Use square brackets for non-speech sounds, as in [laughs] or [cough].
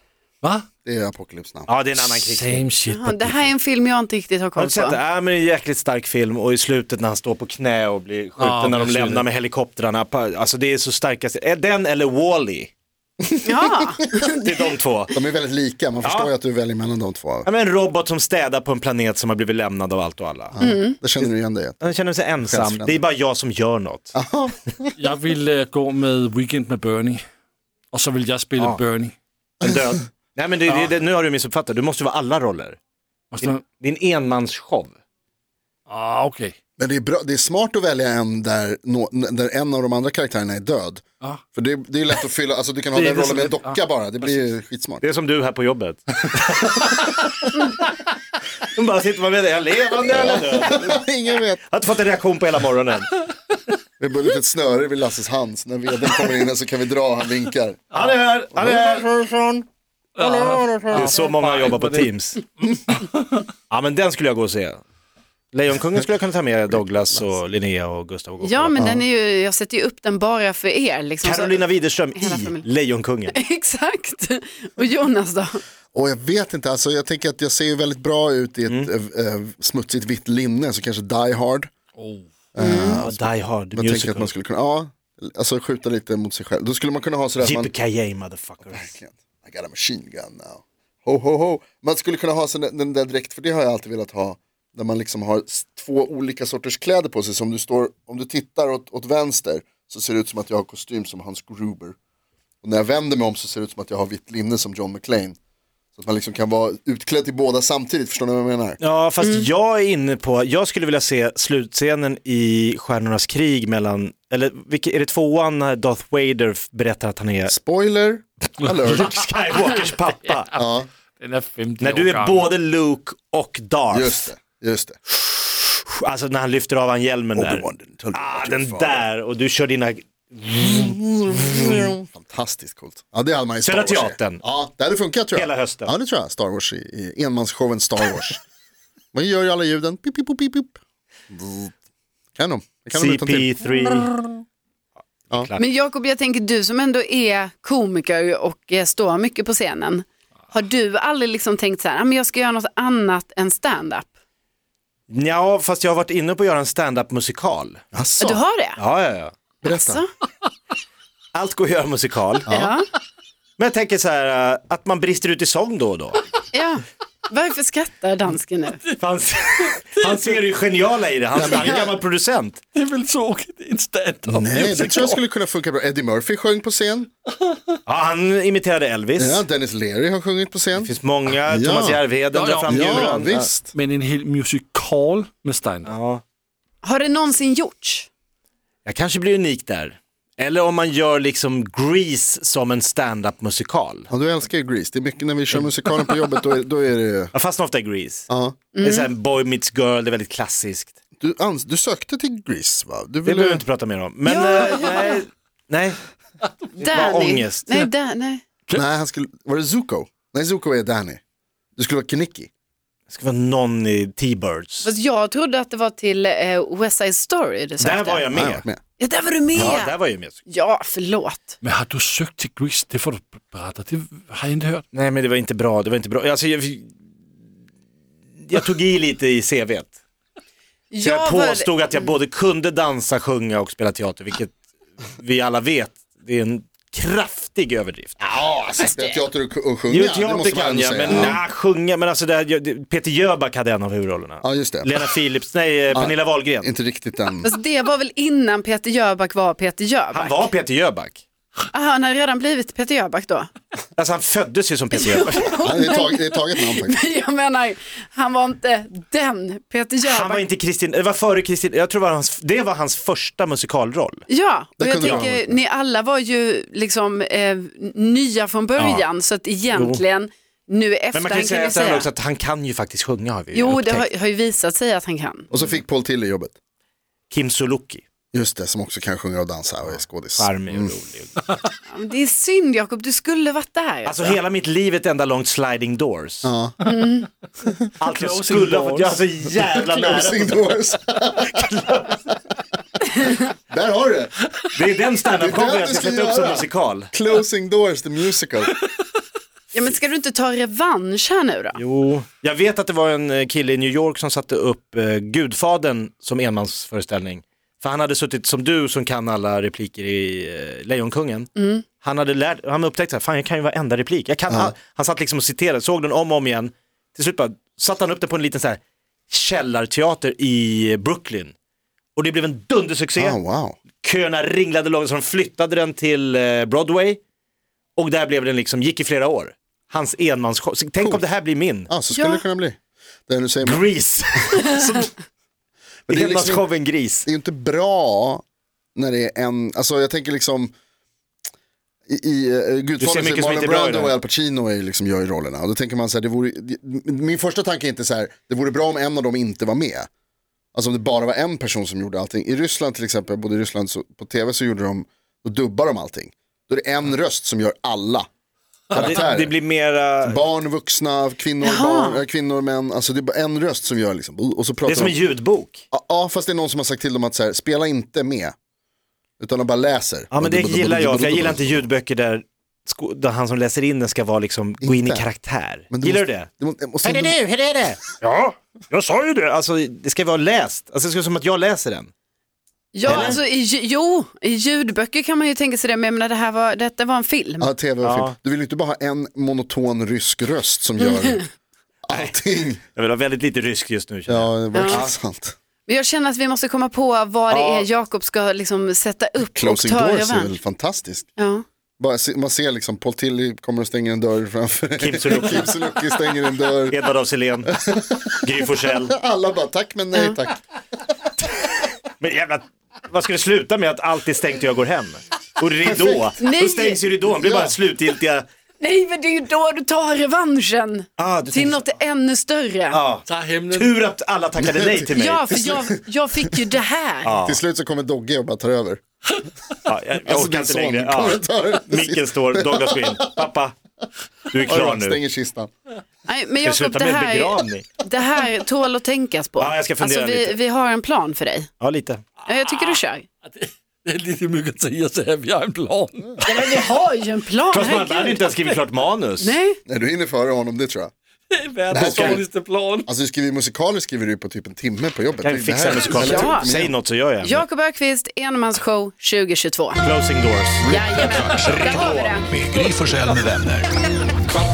Va? Det är Apocalypse Now. Ja, det är en annan krigsfilm. Same shit. Ja, Det här är en film jag inte riktigt har Har du koll inte sett det? på. Ja, men det är en jäkligt stark film och i slutet när han står på knä och blir skjuten Ja, när de jag ser lämnar det. med helikoptrarna. Pa- Alltså det är så starkaste. Är Den eller Wall-E? [laughs] Ja, Det är de två. De är väldigt lika, man förstår ju att du väljer mellan de två. Ja, men en robot som städar på en planet som har blivit lämnad av allt och alla. Det känner du igen dig i. Han känner sig ensam. Det är bara jeg som gör något. Jeg vil øh, gå med Weekend med Bernie, og så vil jeg spille Ah. Bernie. En [laughs] död. Nej men det, det, det, nu har du missuppfattat, du måste ju vara alla roller. Og så, Det är en enmansshow. ah, okay. Men det är, bra, det är smart att välja en där, nå- där en av de andra karaktärerna är död. Ja. För det, det är lätt att fylla, alltså du kan ha Det är den det rollen som med är- en docka bara, det blir ju skitsmart. [laughs] Det är som du här på jobbet. De bara sitter man med, är jag levande eller död? Ingen vet. Jag har inte fått en reaktion på hela morgonen. Vi har ett litet snöre vid Lasses hand, så när veden kommer in här så kan vi dra, han vinkar. Han är här, han är här. Det är så många som jobbar på Teams. Ja men den skulle jag gå och se. Lejonkungen skulle jag kunna ta med Douglas och Linnea och Gustav och gå ja på. men den är ju, jag sätter ju upp den bara för er. Liksom. Så- Carolina Widerström Hela i familjen. Lejonkungen. [laughs] Exakt. Och Jonas då? Och jag vet inte, alltså jag tänker att jag ser ju väldigt bra ut i ett eh, eh, smutsigt vitt linne, så kanske Die Hard. Ja, Die Hard, Jag tänker att musical. man skulle kunna, ja, alltså skjuta lite mot sig själv. Då skulle man kunna ha sådär att man... Yippee-ki-yay motherfucker. Verkligen. I got a machine gun now. Ho, ho, ho. Man skulle kunna ha sån, den där direkt, för det har jag alltid velat ha. Där man liksom har s- två olika sorters kläder på sig. Så om du, står, om du tittar åt, åt vänster så ser det ut som att jag har kostym som Hans Gruber. Och när jag vänder mig om så ser det ut som att jag har vitt linne som John McClane. Så att man liksom kan vara utklädd till båda samtidigt, förstår ni vad jag menar? Ja, fast Mm. jag är inne på, jag skulle vilja se slutscenen i Stjärnornas krig mellan, eller vilka, är det tvåan när Darth Vader f- berättar att han är Spoiler alert. Skywalkers pappa? [laughs] ja, Den er 15 När du är både Luke och Darth, just det. Just det. alltså när han lyfter av han hjälmen där. Obi-Wan didn't tell you Ah, about your den father. där, och du kör dina, Fantastiskt coolt. Ja, det hade man i Star Södra Wars. i. Mm. Teatern. Ja, det hade funkat tror jag. Hela hösten. Ja, det tror jag. Star Wars i, i enmansshowen [laughs] Star Wars. man gör ju alla ljuden. Pip, pip, pip, pip. Kan de? Det Kan de utan till. CP3. klart. Men Jakob, jag tänker du som ändå är komiker och eh, står mycket på scenen. Har du aldrig liksom tänkt så här, "Ah, men jag ska göra något annat än stand-up? Ja, fast jag har varit inne på att göra en stand-up musikal. Du har det? Ja, ja, ja. Berätta. Alltså? Allt går att göra musikal. Ja. Men jag tänker så här, eh, att man brister ut i sång då och då. ja. Varför skrattar dansken nu? Han, [laughs] han ser det geniala i det, han är en gammal producent. Det är väl tråkigt, en stand-up. Nej, det tror jag skulle kunna funka bra. Eddie Murphy sjöng på scen. Ja, han imiterade Elvis. Ja, Dennis Leary har sjungit på scen. Det finns många, Ja. Thomas Järvheden Ja, ja. drar fram Ja, djuren. visst. Men en hel musical med stand-up. Ja. Har det någonsin gjorts? Jag kanske blir unik där. Eller om man gör liksom Grease som en stand-up musikal. Ja, du älskar ju Grease. Det är mycket när vi Mm. kör musikalen på jobbet, då är, då är det... Jag fastnar ofta i Grease. Ja. Mm. Det är så här boy meets girl, det är väldigt klassiskt. Du, ans- du sökte till Grease va? Du Det ville... behöver vi inte prata mer om. Men eh, nej, nej, var Danny. ångest. Nej, da, nej. Nej, han skulle... Var det Zuko? Nej, Zuko är Danny. Du skulle vara Kenicki. det ska vara någon i T-Birds. Fast jag trodde att det var till eh, West Side Story du Där sökte. var jag Nej, jag med. var med. Ja, där var du med. Ja, Ja, där var jag med. förlåt. Men har du sökt till Grease? Det får du berätta, det har jag inte hört. Nej, men det var inte bra. Det var inte bra. Alltså, jag, jag tog i lite i CVt. Så jag var- påstod att jag både kunde dansa, sjunga och spela teater, vilket vi alla vet, det är en kraftig överdrift. Ja, alltså, spela teater och, och sjunga. Jo, det måste teater man kan ändå jag, säga. men Ja. nej, sjunga, men alltså det här, jag- det- Peter Jöback hade en av huvudrollerna. Ja, just det. Lena Philips, nej, eh, Pernilla Wahlgren. Inte riktigt den. Fast det var väl innan Peter Jöback var Peter Han Jöback? var Peter Jöback. Aha, han hade redan blivit Peter Jöback då? [laughs] Alltså han föddes ju som Peter Jöback. [laughs] Ja, det, är tag, det är taget namn [laughs] faktiskt. Jag menar, han var inte den Peter Jöback. Han var inte Kristin, det var före Kristin, jag tror det var hans, det var hans första musikalroll. Ja, och Där jag kunde det ha tänker, ni alla var ju liksom eh, nya från början, så att egentligen nu i Men efterhand man kan ju säga vi säga. efterhand också att han kan ju faktiskt sjunga har vi ju Jo, det upptäckt. har, har ju visat sig att han kan. Och så fick Paul Tilly jobbet. Kim Sulocki, Just det, som också kan sjunga och dansa och är skådis. charmig och Mm. rolig. Ja, men Det är synd Jakob, du skulle varit där. Alltså hela mitt liv är ett enda långt sliding doors. Ja. Allt jag Closing skulle ha fått doors. göra så jävla nära. Closing doors. Där har du det. Det är den Det är standup-showen den jag du ska ska sätta upp som göra. musikal. Closing doors, the musical. Ja, men ska du inte ta revansch här nu då? Jo. Jag vet att det var en eh, kille i New York som satte upp eh, Gudfaden som enmansföreställning. För han hade suttit som du som kan alla repliker i eh, Lejonkungen. Han hade lärt, han upptäckte att fan jag kan ju varenda replik. Jag kan, han, han satt liksom och citerade, såg den om och om igen. Till slut bara, satte han upp den på en liten så här källarteater i Brooklyn. Och det blev en dundersuccé. Ah, wow. köerna ringlade långt så de flyttade den till eh, Broadway och där blev den liksom, gick i flera år. Hans enmansshow. Så Tänk om det här blir min. Ah, så skulle Ja. det kunna bli. Det du säger, [laughs] men Gris. det är, liksom, Enmansshowen Gris. det är ju inte bra när det är en, alltså jag tänker liksom i, i uh, Gudfadern så mycket som är Marlon inte är bra i Brando det. och Al Pacino är ju liksom gör ju rollerna. Och då tänker man så här, det vore, min första tanke är inte så här, det vore bra om en av dem inte var med. Alltså om det bara var en person som gjorde allting. I Ryssland till exempel, jag bodde i Ryssland, så, på tv så gjorde de, då dubbar de allting. Då är det en röst som gör alla Det, karaktärer. det blir mera, Barn, vuxna, kvinnor, barn, äh, kvinnor, män. Alltså det är bara en röst som gör liksom. Och så pratar det är som de- en ljudbok. Ja, Ja, fast det är någon som har sagt till dem att så här, spela inte med. Utan de bara läser. Ja men det gillar jag, för jag gillar inte ljudböcker där, sko- där han som läser in den ska vara liksom, gå in i Inte. karaktär. Men Gillar måste- du det? måste- måste- Hur är det nu, hur är det? Ja, jag sa ju det. Alltså det ska vara läst, alltså det ska vara som att jag läser den. Ja, alltså, i, ju- jo, i ljudböcker kan man ju tänka sig det, men jag menar, det här var, detta var en film. Ja, tv och Ja. film. Du vill ju inte bara ha en monoton rysk röst som gör allting. Jag vill ha väldigt lite rysk just nu känner jag. Ja, det var ja. sant. Men jag känner att vi måste komma på vad det är Jakob ska liksom sätta upp Closing och ta Doors är revansch. väl fantastiskt. Ja. Bara se, man ser liksom, Paul Tilly kommer och stänger en dörr framför. Kim [laughs] Sulocki. Kim Sulocki stänger en dörr. Edvard af Sillén, [laughs] Gry Forssell. Alla bara tack men nej tack. Men jävla, vad ska det sluta med att allt är stängt och jag går hem? Och ridå, då Nej. stängs ju ridån, blir bara slutgiltiga... Nej, men det är ju då du tar revanschen. Ah, du till tänker något ännu större. Ja. Ta hem den. Tur att alla tackade nej till mig. Ja, för jag, jag fick ju det här. Till slut så kommer Dogge och bara tar över. Ja, jag jag Alltså, orkar din inte son längre. Ja. kommer och tar över. Micken står, Douglas går in. Pappa, du är klar Alright, nu. Stänger kistan. Nej, men Ska du Jakob, sluta det med här, begravning? det här tål att tänkas på. Ja, jag ska fundera alltså, vi, lite. Ah. vi har en plan för dig. Ja, lite. Ja, Jag tycker du kör. Det, det är lite mycket tid att säga, vi har en plan. Ja, men vi har ju en plan. Fast man hade herregud. inte ens skrivit klart manus. Nej, Nej, du hinner före honom, det tror jag. Det är världens Det här kan- dåligaste plan. Alltså du skriver musikaler skriver du på typ en timme på jobbet. Kan Det vi här- fixa en musikal? Ja. Säg något så gör jag en. Jakob Ökvist, enmansshow 2022. Closing doors. Jajamän, där har vi det. Med Gry Forssell med vänner. Kvart,